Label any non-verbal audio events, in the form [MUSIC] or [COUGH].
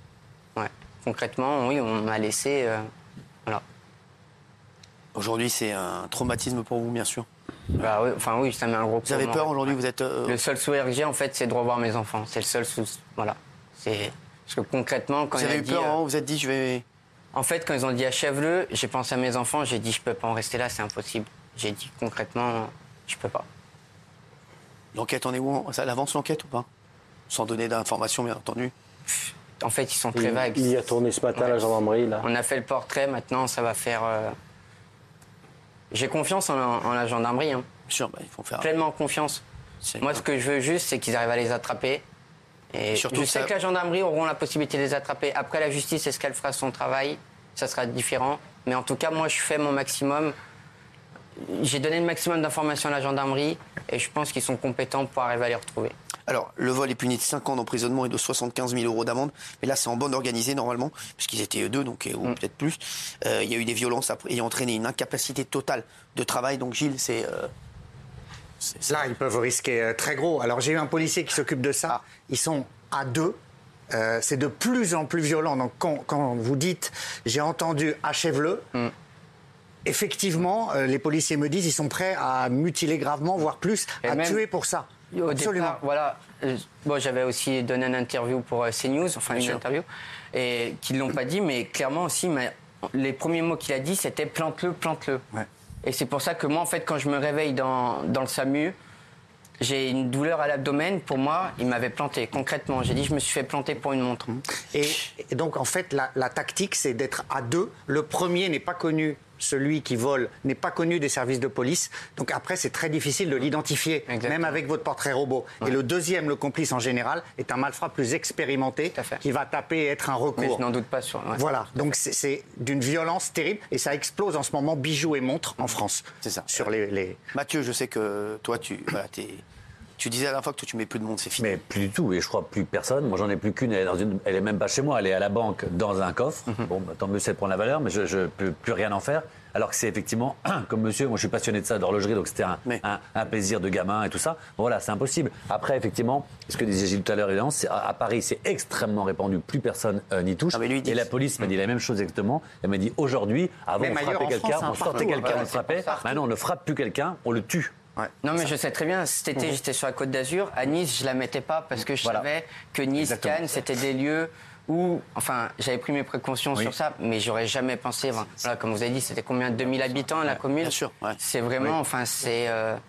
Ouais. Concrètement, oui, on m'a laissé. euh, Voilà. Aujourd'hui, c'est un traumatisme pour vous, bien sûr. Bah, oui, enfin, oui, ça met un gros coup. Vous avez au peur moral. aujourd'hui Vous êtes. euh, Le seul sourire que j'ai, en fait, c'est de revoir mes enfants. C'est le seul sou... Voilà. C'est... Parce que concrètement, quand vous il a avez eu dit, peur, euh, hein, vous vous êtes dit, je vais. En fait, quand ils ont dit achève-le, j'ai pensé à mes enfants, j'ai dit je peux pas en rester là, c'est impossible. J'ai dit concrètement, je peux pas. L'enquête en est où hein Ça, Elle avance l'enquête ou pas Sans donner d'informations, bien entendu. En fait, ils sont Il, très vagues. il y a tourné ce matin à Ouais. la gendarmerie, là. On a fait le portrait, maintenant ça va faire. euh, J'ai confiance en, en la gendarmerie, hein. Bien sûr, bah, il faut Ah. faire. pleinement confiance. c'est- Moi, ce que je veux juste, c'est qu'ils arrivent à les attraper. Et Surtout je sais ça- que la gendarmerie auront la possibilité de les attraper. Après, la justice, est-ce qu'elle fera son travail Ça sera différent. Mais en tout cas, moi, je fais mon maximum. J'ai donné le maximum d'informations à la gendarmerie et je pense qu'ils sont compétents pour arriver à les retrouver. Alors, le vol est puni de 5 ans d'emprisonnement et de 75 000 euros d'amende. Mais là, c'est en bande organisée, normalement, puisqu'ils étaient eux deux, donc, euh, ou Mm. peut-être plus. Euh, Il y a eu des violences après- ayant entraîné une incapacité totale de travail. Donc, Gilles, c'est. euh, Là, ils peuvent risquer euh, très gros. Alors, j'ai eu un policier qui s'occupe de ça. Ils sont à deux. Euh, c'est de plus en plus violent. Donc, quand, quand vous dites j'ai entendu achève-le, Mm. effectivement, euh, les policiers me disent ils sont prêts à mutiler gravement, voire plus, Et à même- tuer pour ça. Au Absolument. départ, voilà. euh, Bon, j'avais aussi donné une interview pour euh, CNews, enfin une sûr. interview, et qu'ils l'ont pas dit, mais clairement aussi, il m'a- les premiers mots qu'il a dit, c'était plante-le, plante-le. Ouais. Et c'est pour ça que moi, en fait, quand je me réveille dans, dans le SAMU, j'ai une douleur à l'abdomen. Pour moi, il m'avait planté. Concrètement, j'ai dit, je me suis fait planter pour une montre. Et, et donc, en fait, la, la tactique, c'est d'être à deux. Le premier n'est pas connu, celui qui vole n'est pas connu des services de police. Donc après, c'est très difficile de l'identifier, Exactement. même avec votre portrait robot. Et le deuxième, le complice en général, est un malfrat plus expérimenté Tout à fait. qui va taper et être un recours. Mais je n'en doute pas sur. ouais. Voilà, donc c'est- c'est d'une violence terrible et ça explose en ce moment bijoux et montres en France. C'est ça. Sur les, les- Mathieu, je sais que toi, tu. Voilà, t'es- Tu disais à la dernière fois que toi, tu mets plus de monde, c'est fini. Mais plus du tout, et je crois plus personne. Moi, j'en ai plus qu'une. Elle, est dans une- elle est même pas chez moi. Elle est à la banque dans un coffre. Mhm. Bon, bah, tant mieux, c'est de prendre la valeur, mais je, je peux plus rien en faire. Alors que c'est effectivement, [CLEARS THROAT] comme monsieur, moi, je suis passionné de ça, d'horlogerie, donc c'était un, Mais- un- un plaisir de gamin et tout ça. Bon, voilà, c'est impossible. Après, effectivement, ce que disait Gilles tout à l'heure, évidemment, c'est à, à Paris, c'est extrêmement répandu. Plus personne euh, n'y touche. Ah, mais lui, il dit- et la police m'a dit la même chose exactement. Elle m'a dit aujourd'hui, avant Mm. Même on ailleurs, frappait en France, quelqu'un, hein, on sortait partout, quelqu'un, ouais, on le c'est pour frappait. ça, partout. Maintenant, on ne frappe plus quelqu'un, on le tue. Non, mais je sais très bien, cet Mhm. été, j'étais sur la côte d'Azur. À Nice, je la mettais pas parce que je Voilà. savais que Nice, Exactement. Cannes, c'était des lieux où. Enfin, j'avais pris mes précautions sur ça, mais j'aurais jamais pensé. Voilà, comme vous avez dit, c'était combien 2000 habitants, la commune bien sûr, ouais. C'est vraiment. Enfin, c'est. euh,